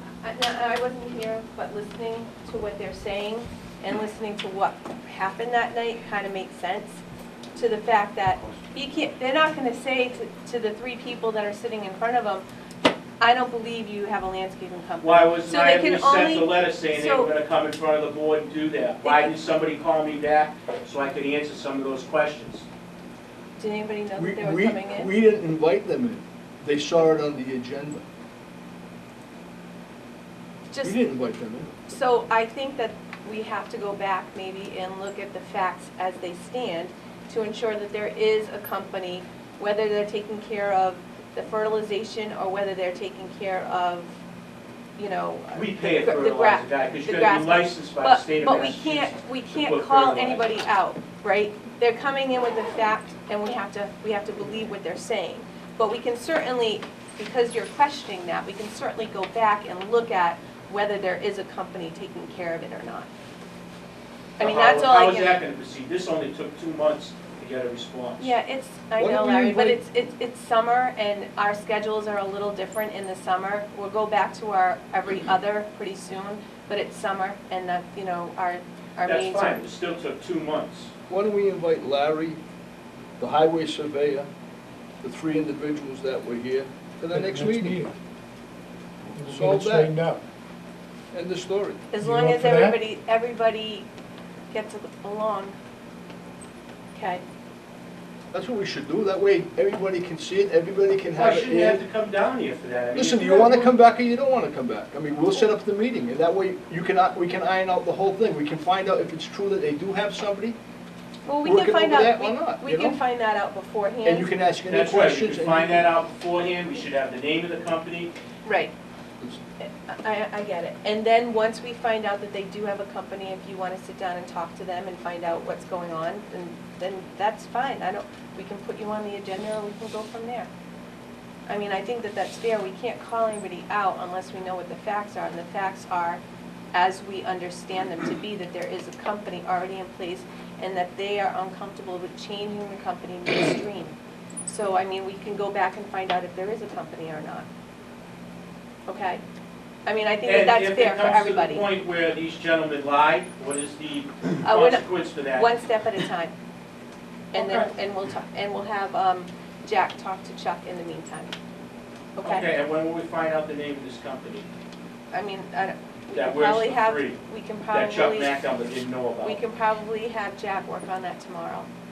I, now, I wasn't here, but listening to what they're saying and listening to what happened that night kind of makes sense to the fact that you can't, they're not gonna say to, to the three people that are sitting in front of them, I don't believe you have a landscaping company. Why wasn't So I they at can least sent only- a letter saying they so- were gonna come in front of the board and do that? They Why can- didn't somebody call me back so I could answer some of those questions? Did anybody know We, that they were we, coming in? we didn't invite them in. They saw it on the agenda. We Just, didn't invite them in. so I think that we have to go back maybe and look at the facts as they stand to ensure that there is a company, whether they're taking care of the fertilization or whether they're taking care of, you know. We pay a The gra- the fertilizer guy, because the you grass- gotta be licensed by the But, state of but we Massachusetts. can't, we can't put call fertilizer. anybody out, right? They're coming in with a fact and we have to, we have to believe what they're saying. But we can certainly, because you're questioning that, we can certainly go back and look at whether there is a company taking care of it or not. I mean, How- that's all I How can- is that gonna proceed? This only took two months to get a response. Yeah, it's, I Why know don't we Larry, but invite- it's, it's, it's summer and our schedules are a little different in the summer. We'll go back to our every other pretty soon, but it's summer and that, you know, our, our That's meetings are. fine, it still took two months. Why don't we invite Larry, the highway surveyor, the three individuals that were here, to the next meeting? We'll get Solve it that. straightened out. End of story. As You long up as for that? everybody, everybody gets a- along. Okay, That's what we should do. That way, everybody can see it, everybody can have Why it. shouldn't you have to And come down here for that? I mean, Listen, if you wanna got- come back or you don't wanna come back. I mean, we'll set up the meeting, and that way, you can, uh, we can iron out the whole thing. We can find out if it's true that they do have somebody, well, we Work can it find over out, that or not, we, we you can know? find that out beforehand. and you can ask any That's right, you questions. could and find that out beforehand, we should have the name of the company. Right, It's- I, I get it. And then, once we find out that they do have a company, if you wanna sit down and talk to them and find out what's going on, then, then that's fine. I don't, we can put you on the agenda or we can go from there. I mean, I think that that's fair. We can't call anybody out unless we know what the facts are, and the facts are, as we understand them to be, that there is a company already in place and that they are uncomfortable with changing the company midstream. So, I mean, we can go back and find out if there is a company or not. Okay? I mean, I think that that's fair for everybody. And if it comes to the point where these gentlemen lied, what is the Uh, we're not- consequence for that? One step at a time. And then, Okay. and we'll talk, and we'll have, um, Jack talk to Chuck in the meantime. Okay? Okay, and when will we find out the name of this company I mean, I don't, we That can works probably for have, free. we can that Chuck probably, MacDonald didn't know about? we can probably have Jack work on that tomorrow.